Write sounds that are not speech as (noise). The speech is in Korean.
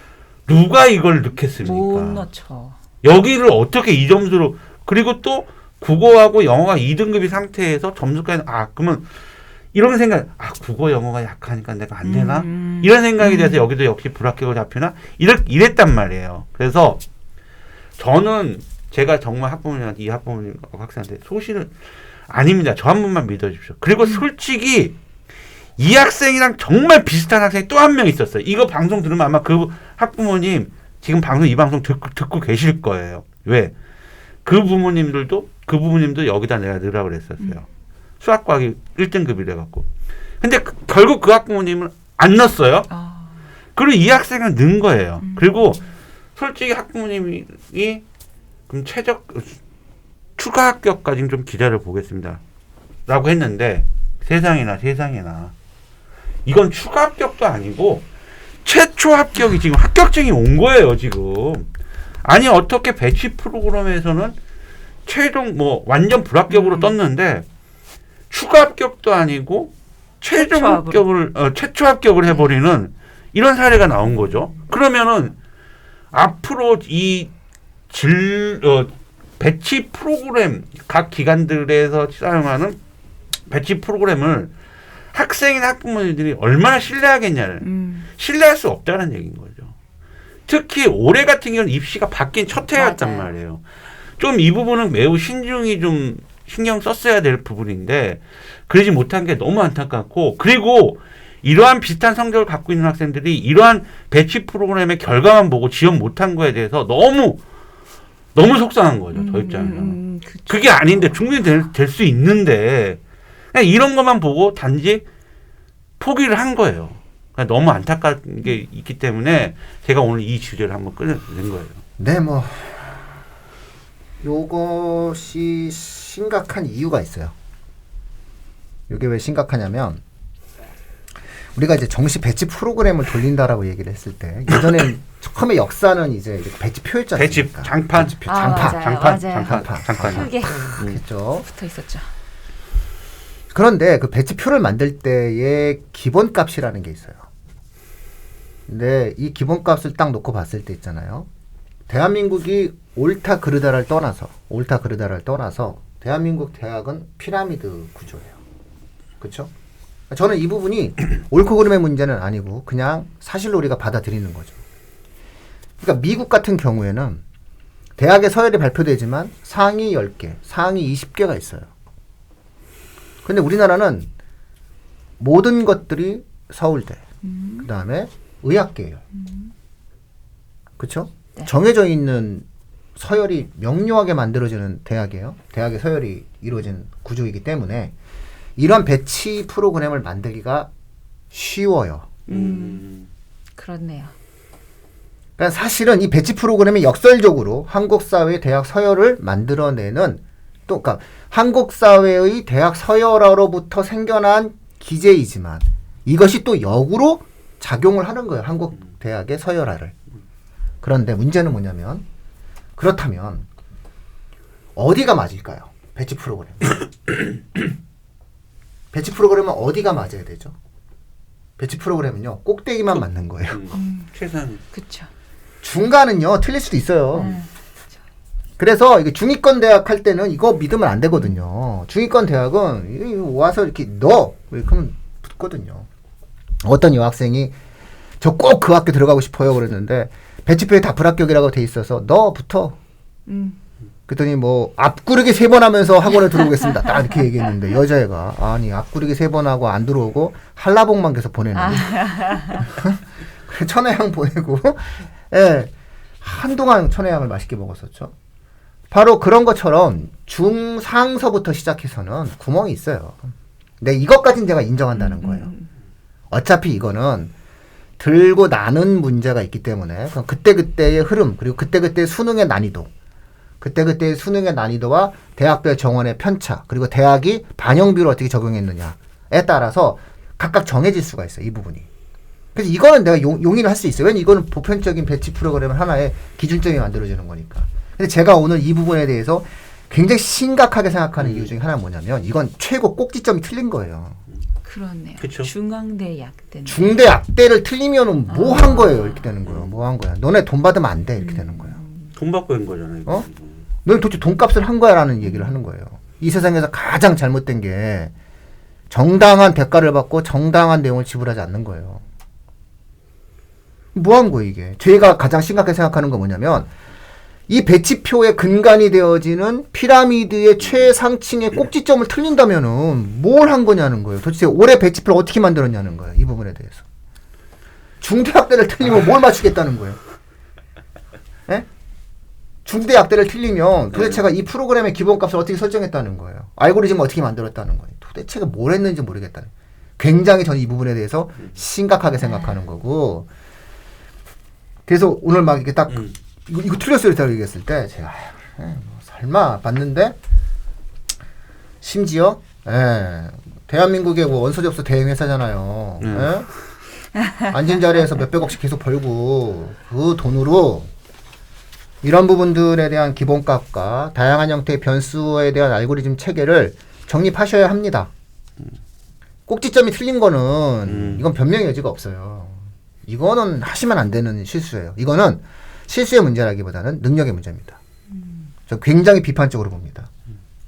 누가 이걸 못 넣겠습니까? 넣죠. 여기를 어떻게 이 점수로 그리고 또 국어하고 영어가 2등급이 상태에서 점수까지 아 그러면 이런 생각 아 국어 영어가 약하니까 내가 안 되나? 음. 이런 생각이 음. 돼서 여기도 역시 불합격을 잡히나? 이렇 이랬단 말이에요. 그래서 저는 제가 정말 학부모님한테 이 학부모님 학생한테 소신을 아닙니다. 저한 번만 믿어주십시오. 그리고 솔직히 이 학생이랑 정말 비슷한 학생이 또 한 명 있었어요. 이거 방송 들으면 아마 그 학부모님 지금 방송 이 방송 듣고, 듣고 계실 거예요. 왜? 그 부모님들도 그 부모님도 여기다 내가 넣으라 그랬었어요 수학과학이 1등급이래 갖고 근데 그- 결국 그 학부모님은 안 넣었어요 아, 그리고 이 학생은 는 거예요. 음. 그리고 솔직히 학부모님이 그럼 최적 추가 합격까지 좀 기다려 보겠습니다. 라고 했는데 세상에나 세상에나 이건 추가 합격도 아니고 최초 합격이 지금 합격증이 온 거예요 지금. 아니 어떻게 배치 프로그램에서는 최종 뭐 완전 불합격으로 음. 떴는데 추가 합격도 아니고 최종 최초. 합격을 어, 최초 합격을 해버리는 이런 사례가 나온 거죠. 그러면은 앞으로 이 질 어, 배치 프로그램 각 기관들에서 사용하는 배치 프로그램을 학생이나 학부모님들이 얼마나 신뢰하겠냐는 음. 신뢰할 수 없다는 얘기인 거죠. 특히 올해 같은 경우는 입시가 바뀐 첫 해였단. 말이에요. 좀 이 부분은 매우 신중히 좀 신경 썼어야 될 부분인데 그러지 못한 게 너무 안타깝고 그리고 이러한 비슷한 성적을 갖고 있는 학생들이 이러한 배치 프로그램의 결과만 보고 지원 못한 거에 대해서 너무 너무 속상한 거죠. 저 입장에서는. 음, 그쵸. 그게 아닌데 충분히 될 수 있는데 그냥 이런 것만 보고 단지 포기를 한 거예요. 그러니까 너무 안타까운 게 있기 때문에 제가 오늘 이 주제를 한번 끌어낸 거예요. 네, 뭐 요것이 심각한 이유가 있어요. 이게 왜 심각하냐면 우리가 이제 정시 배치 프로그램을 돌린다라고 얘기를 했을 때 예전에 (coughs) 처음에 역사는 이제 이렇게 배치 표였지 배치? 장판, 배치표, 아, 장판, 맞아요. 장판, 맞아요. 장판, 장판. 장판. 크게 그렇죠. 붙어 있었죠. 그런데 그 배치표를 만들 때의 기본값이라는 게 있어요. 근데 이 기본값을 딱 놓고 봤을 때 있잖아요. 대한민국이 옳다 그르다를 떠나서 옳다 그르다를 떠나서 대한민국 대학은 피라미드 구조예요. 그렇죠? 저는 이 부분이 옳고 그름의 문제는 아니고 그냥 사실로 우리가 받아들이는 거죠. 그러니까 미국 같은 경우에는 대학의 서열이 발표되지만 상위 10개, 상위 20개가 있어요. 근데 우리나라는 모든 것들이 서울대, 그 다음에 의학계열, 그렇죠? 네. 정해져 있는 서열이 명료하게 만들어지는 대학이에요. 대학의 서열이 이루어진 구조이기 때문에 이런 배치 프로그램을 만들기가 쉬워요. 음. 그렇네요. 그러니까 사실은 이 배치 프로그램이 역설적으로 한국 사회의 대학 서열을 만들어내는 또 그러니까 한국 사회의 대학 서열화로부터 생겨난 기제이지만 이것이 또 역으로 작용을 하는 거예요. 한국 대학의 서열화를. 그런데 문제는 뭐냐면 그렇다면 어디가 맞을까요? 배치 프로그램. (clears throat) 배치 프로그램은 어디가 맞아야 되죠? 배치 프로그램은요 꼭대기만 맞는 거예요. 음. 최상. 그쵸. 중간은요 틀릴 수도 있어요. 음. 그래서 이게 중위권 대학 할 때는 이거 믿으면 안 되거든요. 중위권 대학은 이- 와서 이렇게 넣어 이렇게 하면 붙거든요. 어떤 여학생이 저 꼭 그 학교 들어가고 싶어요 그랬는데 배치표에 다 불합격이라고 돼 있어서 너 붙어. 음. 그랬더니 뭐 앞구르기 세 번 하면서 학원에 들어오겠습니다. 딱 이렇게 얘기했는데 여자애가 아니 앞구르기 세 번 하고 안 들어오고 한라봉만 계속 보내는. 그래서 천혜향 보내고 예 한동안 천혜향을 맛있게 먹었었죠. 바로 그런 것처럼 중상서부터 시작해서는 구멍이 있어요. 근데 이것까지는 제가 인정한다는 거예요. 어차피 이거는 들고 나는 문제가 있기 때문에 그럼 그때그때의 흐름 그리고 그때그때 수능의 난이도 그때그때 수능의 난이도와 대학별 정원의 편차 그리고 대학이 반영비를 어떻게 적용했느냐에 따라서 각각 정해질 수가 있어요 이 부분이. 그래서 이거는 내가 용, 용인을 할 수 있어요. 왜냐면 이거는 보편적인 배치 프로그램 하나의 기준점이 만들어지는 거니까. 근데 제가 오늘 이 부분에 대해서 굉장히 심각하게 생각하는 이유 중에 하나는 뭐냐면 이건 최고 꼭지점이 틀린 거예요 그렇네요. 그쵸. 중앙대 약대. 중대 악대를 틀리면은 뭐한 거예요 이렇게 되는 거예요 뭐 한 거야 너네 돈 받으면 안 돼 이렇게 되는 거예요 돈 받고 한 거잖아요. 이거. 어? 너는 도대체 돈값을 한 거야라는 얘기를 하는 거예요 이 세상에서 가장 잘못된 게 정당한 대가를 받고 정당한 내용을 지불하지 않는 거예요 뭐 한 거예요 이게 제가 가장 심각하게 생각하는 건 뭐냐면 이 배치표의 근간이 되어지는 피라미드의 최상층의 꼭지점을 틀린다면은 뭘 한 거냐는 거예요. 도대체 올해 배치표를 어떻게 만들었냐는 거예요. 이 부분에 대해서. 중대학대를 틀리면 뭘 맞추겠다는 거예요. 예? 중대학대를 틀리면 도대체가 이 프로그램의 기본값을 어떻게 설정했다는 거예요. 알고리즘을 어떻게 만들었다는 거예요. 도대체가 뭘 했는지 모르겠다는. 굉장히 저는 이 부분에 대해서 심각하게 생각하는 거고. 그래서 오늘 막 이게 딱 음. 이거, 이거 틀렸어요 이렇게 얘기했을 때 제가 에이, 뭐 설마 봤는데 심지어 예, 대한민국의 뭐 원소 접수 대행 회사잖아요. 음. 예? 앉은 자리에서 몇백억씩 계속 벌고 그 돈으로 이런 부분들에 대한 기본값과 다양한 형태의 변수에 대한 알고리즘 체계를 정립하셔야 합니다. 꼭지점이 틀린 거는 음. 이건 변명의 여지가 없어요. 이거는 하시면 안 되는 실수예요. 이거는 실수의 문제라기보다는 능력의 문제입니다. 저 굉장히 비판적으로 봅니다.